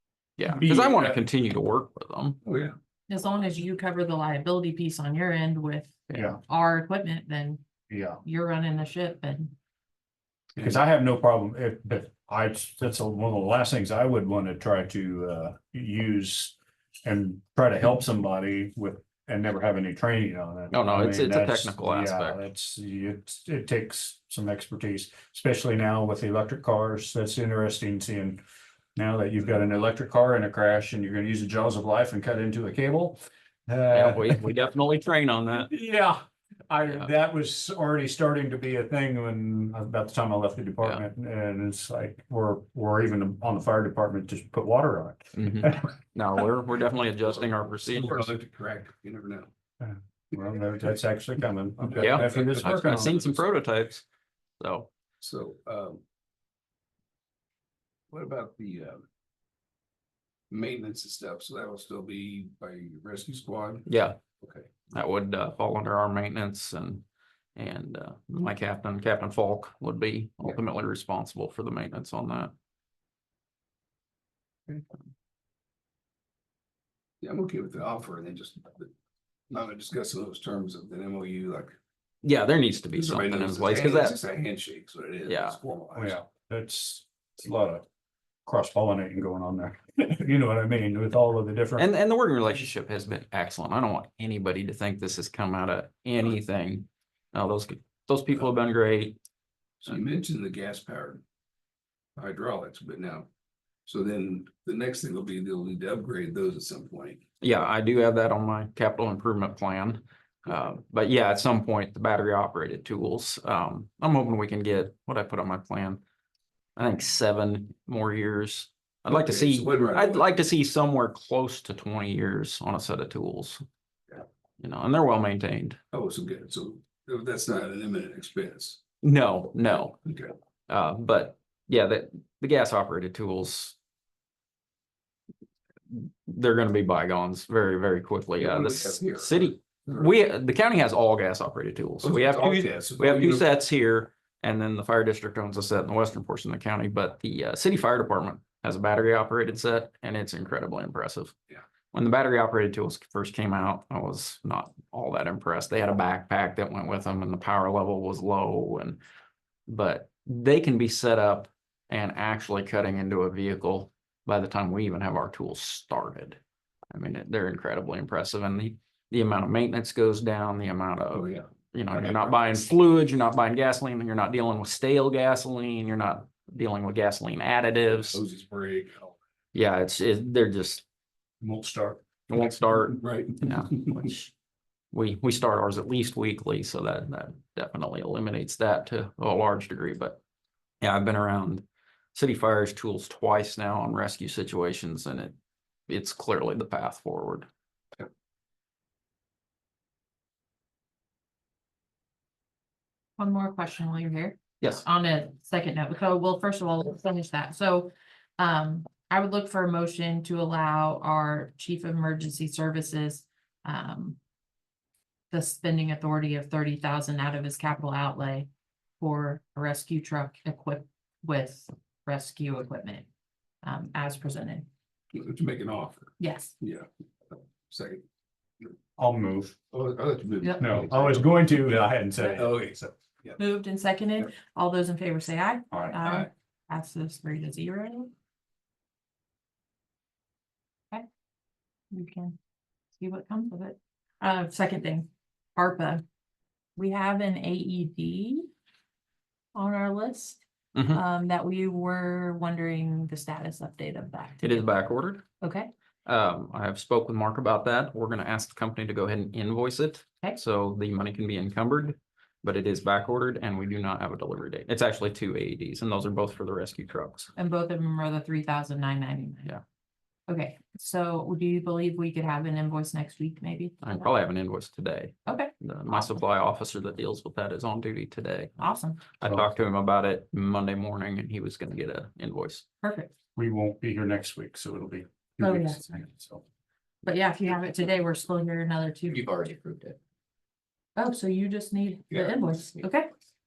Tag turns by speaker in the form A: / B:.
A: Yeah, because I
B: Be-
A: want to
B: uh,
A: continue to work with them.
C: Oh, yeah.
D: As long as you cover the liability piece on your end with
B: yeah,
D: our equipment, then
B: yeah.
D: you're running the ship and.
B: Because I have no problem if, if I, that's a- one of the last things I would want to try to, uh, use and try to help somebody with, and never have any training on it.
A: Oh, No, no,
B: I
A: it's-
B: mean,
A: it's a
B: that's-
A: technical
B: yeah,
A: aspect.
B: It's, it, it takes some expertise, especially now with the electric cars. That's interesting seeing now that you've got an electric car in a crash and you're gonna use the jaws of life and cut into a cable. Uh,
A: Yeah, we, we definitely train on that.
B: yeah, I,
A: Yeah.
B: that was already starting to be a thing when, about the time I left the department, and it's like, we're, we're even on the fire department, just put water on it.
A: Mhm. No, we're, we're definitely adjusting our procedures.
C: Product correct, you never know.
B: Well, no, that's actually coming. I've got
A: Yeah.
B: Bethany that's
A: I've,
B: working
A: I've
B: on
A: seen
B: it.
A: some prototypes. So,
C: So, um. What about the, um. Maintenance and stuff, so that will still be by rescue squad,
A: yeah,
C: okay,
A: that would uh, fall under our maintenance and, and uh, my captain, Captain Falk would be
C: Yeah.
A: ultimately responsible for the maintenance on that.
C: yeah, I'm okay with the offer, and then just. Not to discuss those terms of the MOU, like.
A: Yeah, there needs to be
C: everybody
A: something in
C: knows it's a
A: place
C: hand-
A: because that's,
C: It's just a handshake, so it is.
A: Yeah.
C: It's
B: Oh,
C: formalized.
B: Yeah, that's, it's a lot of cross pollinating going on there. You know what I mean, with all of the different,
A: and, and the working relationship has been excellent. I don't want anybody to think this has come out of anything. No, those, those people have been great.
C: So you mentioned the gas powered. Hydraulics, but now. So then the next thing will be they'll need to upgrade those at some point.
A: Yeah, I do have that on my capital improvement plan. Uh, but yeah, at some point, the battery operated tools, um, I'm hoping we can get what I put on my plan. I think seven more years. I'd like to
C: Okay, so
A: see,
C: when right
A: I'd
C: away.
A: like to see somewhere close to twenty years on a set of tools.
C: Yeah.
A: You know, and they're well maintained.
C: Oh, so good, so uh, that's not an imminent expense.
A: No, no,
C: Okay,
A: uh, but yeah, the, the gas operated tools. They're gonna be bygones very, very quickly.
C: Yeah,
A: Uh,
C: what do
A: the
C: we have here?
A: s- city, we, the county has all gas operated tools. So We have
C: All
A: two,
C: gas, so
A: we have two
C: you-
A: sets here and then the fire district owns a set in the western portion of the county, but the uh, city fire department has a battery operated set and it's incredibly impressive.
C: Yeah.
A: When the battery operated tools first came out, I was not all that impressed. They had a backpack that went with them and the power level was low and but they can be set up and actually cutting into a vehicle by the time we even have our tools started. I mean, they're incredibly impressive and the, the amount of maintenance goes down, the amount of
C: Oh, yeah.
A: you know,
C: I
A: you're
C: got
A: not buying fluids, you're not buying gasoline, you're not dealing with stale gasoline, you're not dealing with gasoline additives.
C: Hoses break. all-
A: Yeah, it's, it, they're just,
B: won't start.
A: it won't start,
C: Right.
A: yeah, which we, we start ours at least weekly, so that, that definitely eliminates that to a large degree, but yeah, I've been around city fires tools twice now on rescue situations and it, it's clearly the path forward.
D: One more question while you're here.
A: Yes,
D: On a second note, so well, first of all, let's finish that. So um, I would look for a motion to allow our chief of emergency services um the spending authority of thirty thousand out of his capital outlay for a rescue truck equipped with rescue equipment um, as presented.
C: To make an offer,
D: Yes,
C: yeah. Second.
B: I'll move.
C: Oh, I'll let you move. Oh,
D: Yep.
B: No, I was going to, but I hadn't said it.
C: Okay, so.
D: moved and seconded. All those in favor say aye.
B: All right.
D: Aye.
C: Aye.
D: Passes three to zero. Okay. You can see what comes of it. Uh, second thing, ARPA. We have an AED on our list,
A: Mhm.
D: um, that we were wondering the status update of that.
A: it is back ordered.
D: Okay,
A: Um, I have spoke with Mark about that. We're gonna ask the company to go ahead and invoice it.
D: Okay.
A: So the money can be encumbered, but it is back ordered and we do not have a delivery date. It's actually two AEDs and those are both for the rescue trucks.
D: and both of them are the three thousand nine ninety-nine.
A: Yeah.
D: Okay, so do you believe we could have an invoice next week, maybe?
A: I probably have an invoice today.
D: Okay,
A: The- My
D: Awesome.
A: supply officer that deals with that is on duty today.
D: awesome,
A: I talked to him about it Monday morning and he was gonna get a invoice.
D: perfect.
B: We won't be here next week, so it'll be. two
D: Oh,
B: weeks,
D: yes, right.
B: so.
D: But yeah, if you have it today, we're still here another two.
E: You've already approved it.
D: Oh, so you just need the
C: Yeah.
D: invoice. Okay,